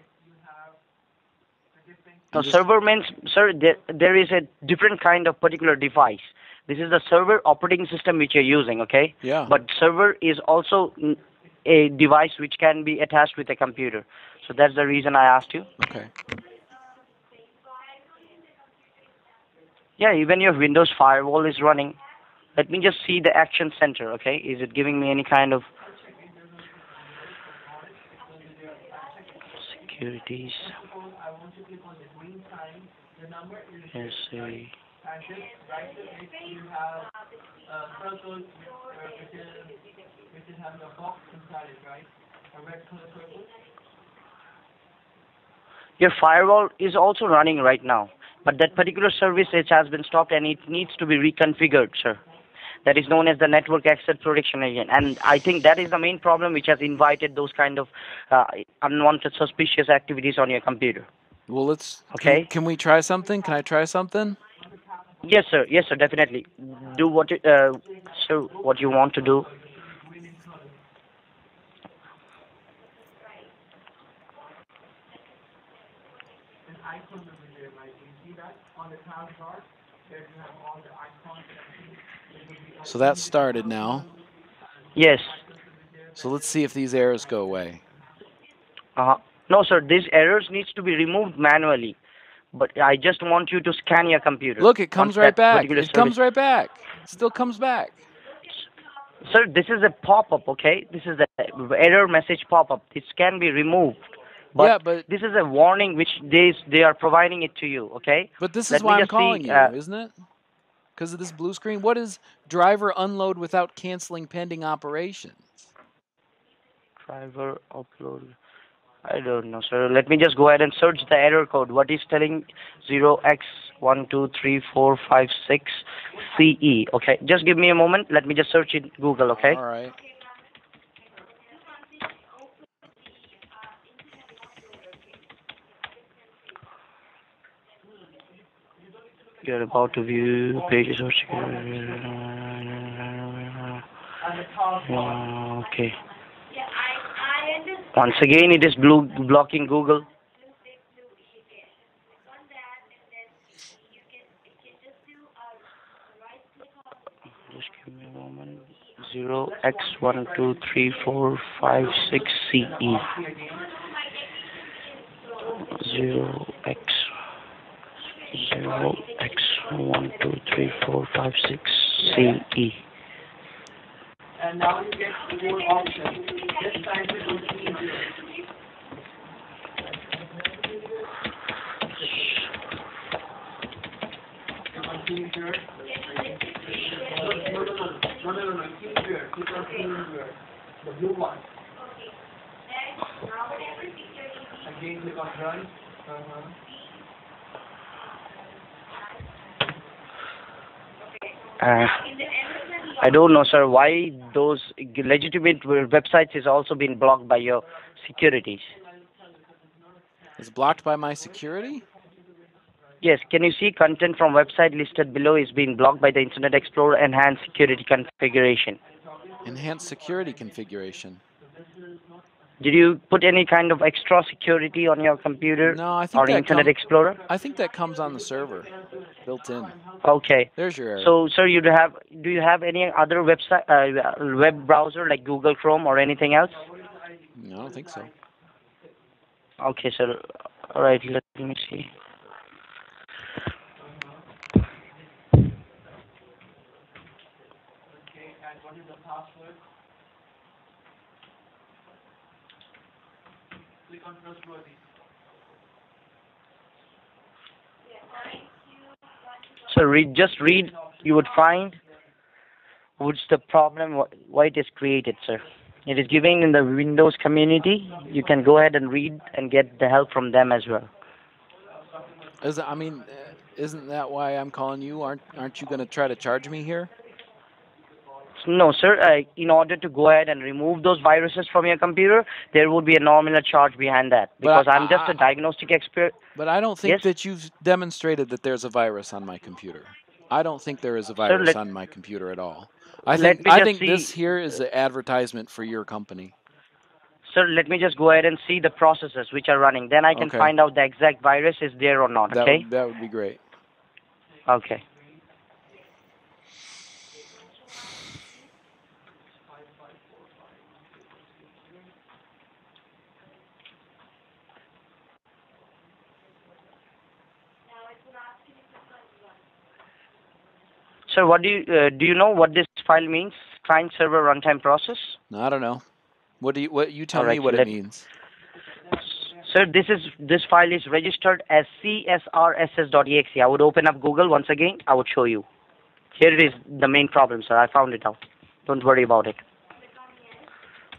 Now, server means, sir, there, there is a different kind of particular device. This is the server operating system which you're using, okay? Yeah. But server is also a device which can be attached with a computer. So that's the reason I asked you. Okay. Yeah, even your Windows firewall is running. Let me just see the action center, okay? Is it giving me any kind of securities? Let's see. Your firewall is also running right now, but that particular service it has been stopped and it needs to be reconfigured, sir. That is known as the network access protection agent, and I think that is the main problem which has invited those kind of uh, unwanted suspicious activities on your computer. Well, let's. Okay. Can, can we try something? Can I try something? Yes, sir. Yes, sir. Definitely. Do what, you- uh, sir, what you want to do. So that started now. Yes. So let's see if these errors go away. Uh-huh. No, sir. These errors needs to be removed manually. But I just want you to scan your computer. Look, it comes right back. It comes right back. It still comes back. Sir, this is a pop-up, okay? This is a error message pop-up. This can be removed. But, Yeah, but- this is a warning which they they are providing it to you, okay? But this Let is why I'm just see, calling you, uh, isn't it? Because of this blue screen. What is driver unload without canceling pending operations? Driver upload. I don't know, sir. Let me just go ahead and search the error code. What is telling 0x123456 CE? Okay, just give me a moment. Let me just search in Google, okay? All right. You're about to view pages. Uh, Okay. Once again, it is blue blocking Google. just give me a moment. Zero X one two three four five six CE. Zero X zero X one two three four five six CE. And now you get more options. This time it will be easier. Come on, clean shirt. No, no, no, no, no, no, no, clean on clean shirt. The blue one. Again, click on run. Uh-huh. Uh, I don't know, sir, why those legitimate websites is also being blocked by your securities. It's blocked by my security? Yes, can you see content from website listed below is being blocked by the Internet Explorer Enhanced Security Configuration? Enhanced security configuration. Did you put any kind of extra security on your computer No, I think or that Internet Explorer? I think that comes on the server, built in. Okay. There's your error. So, sir, you do have do you have any other website uh, web browser like Google Chrome or anything else? no, I don't think so. Okay, sir. All right, let me see. Okay, and what is the password? So read, just read. You would find what's the problem, why it is created, sir. It is given in the Windows community. You can go ahead and read and get the help from them as well. Is I mean, uh, isn't that why I'm calling you? Aren't aren't you going to try to charge me here? No, sir. Uh, in order to go ahead and remove those viruses from your computer, there would be a nominal charge behind that. Because I- I'm just a diagnostic expert. But I don't think Yes? that you've demonstrated that there's a virus on my computer. I don't think there is a virus let- on my computer at all. I think I think see- this here is an advertisement for your company. Sir, let me just go ahead and see the processes which are running. Then I can Okay. find out the exact virus is there or not. That Okay. would, that would be great. Okay. Sir, what do you uh, do? You know what this file means? Client server runtime process. I don't know. What do you what you tell right, me what it means? Sir, this is this file is registered as csrss.exe. I would open up Google once again. I would show you. Here it is, the main problem, sir. I found it out. Don't worry about it.